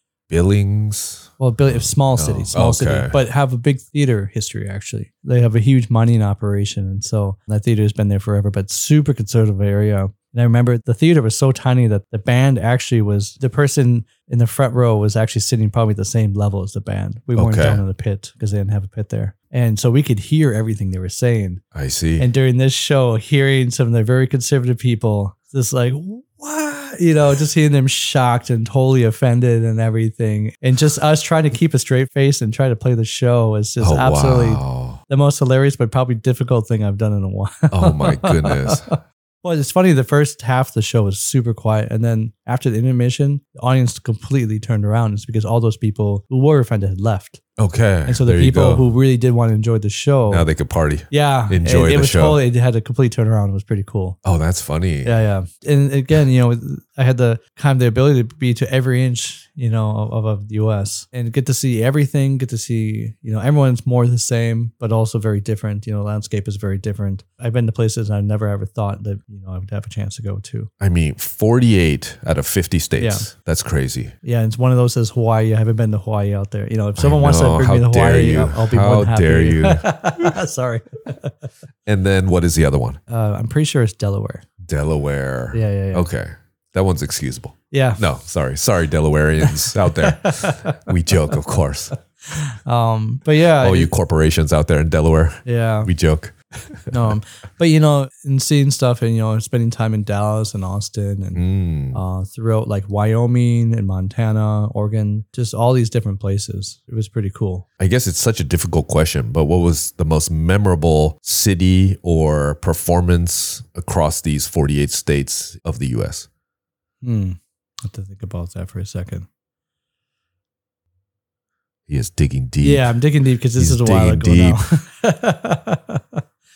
Billings. Well, Billy, a small No. city, small Oh, Okay. city, but have a big theater history. Actually, they have a huge mining operation, and so that theater has been there forever. But super conservative area. And I remember the theater was so tiny that the band actually was the person in the front row was actually sitting probably at the same level as the band. We weren't Okay. down in the pit because they didn't have a pit there, and so we could hear everything they were saying. I see. And during this show, hearing some of the very conservative people, just like, what? You know, just hearing them shocked and totally offended and everything. And just us trying to keep a straight face and try to play the show is just oh, absolutely wow. the most hilarious, but probably difficult thing I've done in a while. Oh my goodness. Well, it's funny. The first half of the show was super quiet, and then after the intermission, the audience completely turned around. It's because all those people who were offended had left, Okay. and so the there you people go. who really did want to enjoy the show, now they could party. yeah, enjoy it, it the was show. Totally, it had a complete turnaround. It was pretty cool. Oh, that's funny. Yeah, yeah. And again, you know, I had the kind of the ability to be to every inch, you know, of, of the U.S. and get to see everything. Get to see, you know, everyone's more the same, but also very different. You know, landscape is very different. I've been to places I never ever thought that you know I would have a chance to go to. I mean, 48 out of 50 states. That's crazy. Yeah, and it's one of those says Hawaii. I haven't been to Hawaii out there. You know, if I someone wants to know. bring How me to dare Hawaii, you. I'll, I'll be How more than happy. dare you? Sorry, And then what is the other one? uh, I'm pretty sure it's Delaware. Delaware. Yeah, yeah, yeah. Okay. That one's excusable. Yeah. No, sorry. Sorry, Delawareans out there. We joke, of course. Um, but yeah, Oh, All you corporations out there in Delaware, yeah. we joke. um, but you know, and seeing stuff and you know, spending time in Dallas and Austin Mm. and uh, throughout like Wyoming and Montana, Oregon, just all these different places. It was pretty cool. I guess it's such a difficult question, but what was the most memorable city or performance across these 48 states of the US? Hmm. I have to think about that for a second. He is digging deep. Yeah, I'm digging deep because this He's is a while ago digging now.